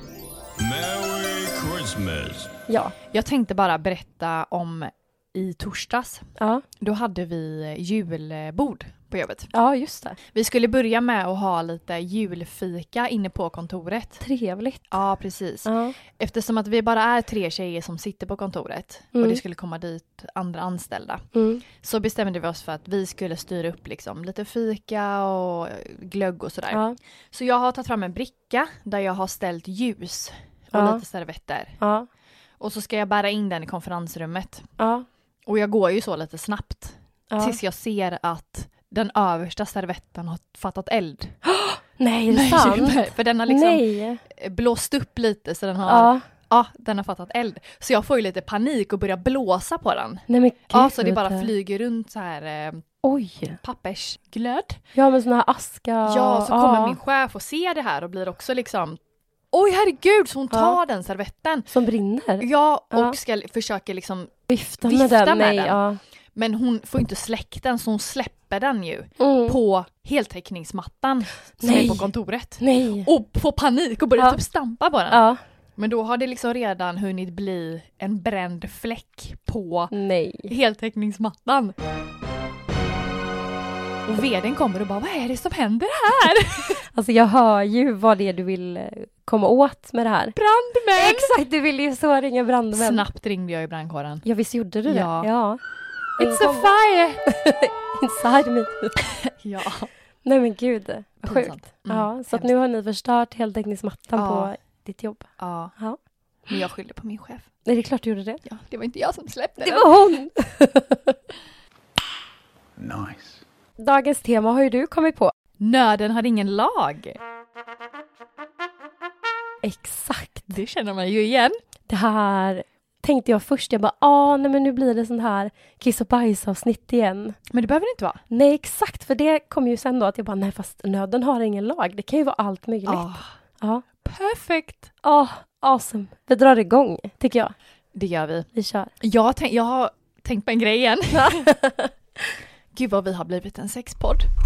Merry Christmas. Ja, Jag tänkte bara berätta om i torsdags. ja, Då hade vi julbord på jobbet. ja just det. Vi skulle börja med att ha lite julfika inne på kontoret. Trevligt. Ja, precis. Ja, Eftersom att vi bara är tre tjejer som sitter på kontoret Mm. och det skulle komma dit andra anställda mm. så bestämde vi oss för att vi skulle styra upp liksom lite fika och glögg och sådär. ja, Så jag har tagit fram en bricka där jag har ställt ljus och Ja. lite servetter. ja, Och så ska jag bära in den i konferensrummet. ja. Och jag går ju så lite snabbt ja. tills jag ser att den översta servetten har fattat eld. Nej, är det sant? För den har liksom Nej. blåst upp lite så den har, ja. Ja. den har fattat eld. Så jag får ju lite panik och börjar blåsa på den. Nej men gud. Ja, så det bara flyger runt så här eh, Oj. pappersglöd. Ja, men sån här aska. Ja, så kommer min chef och ser det här och blir också liksom Oj herregud, så hon Ja. tar den servetten. Som brinner. Ja, och Ja. ska li- försöker liksom, Vifta med Vifta den. med Nej, den. ja. men hon får inte släckt den så hon släpper den ju Mm. på heltäckningsmattan som Nej. är på kontoret. Nej. Och får panik och börjar Ja. typ stampa på den. Ja. Men då har det liksom redan hunnit bli en bränd fläck på Nej. heltäckningsmattan. Och vdn kommer och bara, vad är det som händer här? Alltså jag hör ju vad det är du vill eh, komma åt med det här. Brandmän! Exakt, du ville ju så ringa brandmän. Snabbt ringde jag i brandkåren. Ja, visst gjorde du det? Ja. ja. It's a fire! Inside me. Ja. Nej men gud, vad sjukt. Pinsamt. Mm, Ja, så att hemskt. nu har ni förstört heltäckningsmattan Ja. på ditt jobb. ja. Ja. Men jag skyllde på min chef. Nej, det är klart du gjorde det. Ja, det var inte jag som släppte Det var hon! Nice. Dagens tema har ju du kommit på. Nöden hade ingen lag. Exakt. Det känner man ju igen. Det här tänkte jag först. Jag bara, ah, nej men nu blir det sån här kiss och bajs-avsnitt igen. Men det behöver det inte vara. Nej, exakt, för det kom ju sen då att jag bara, nej fast nöden har ingen lag. Det kan ju vara allt möjligt. Ja, ja. Ah. Perfekt. Ah, awesome. Vi drar igång, tycker jag. Det gör vi. Vi kör. Jag, tänk, jag har tänkt på en grej igen. Gud vad vi har blivit en sexpodd.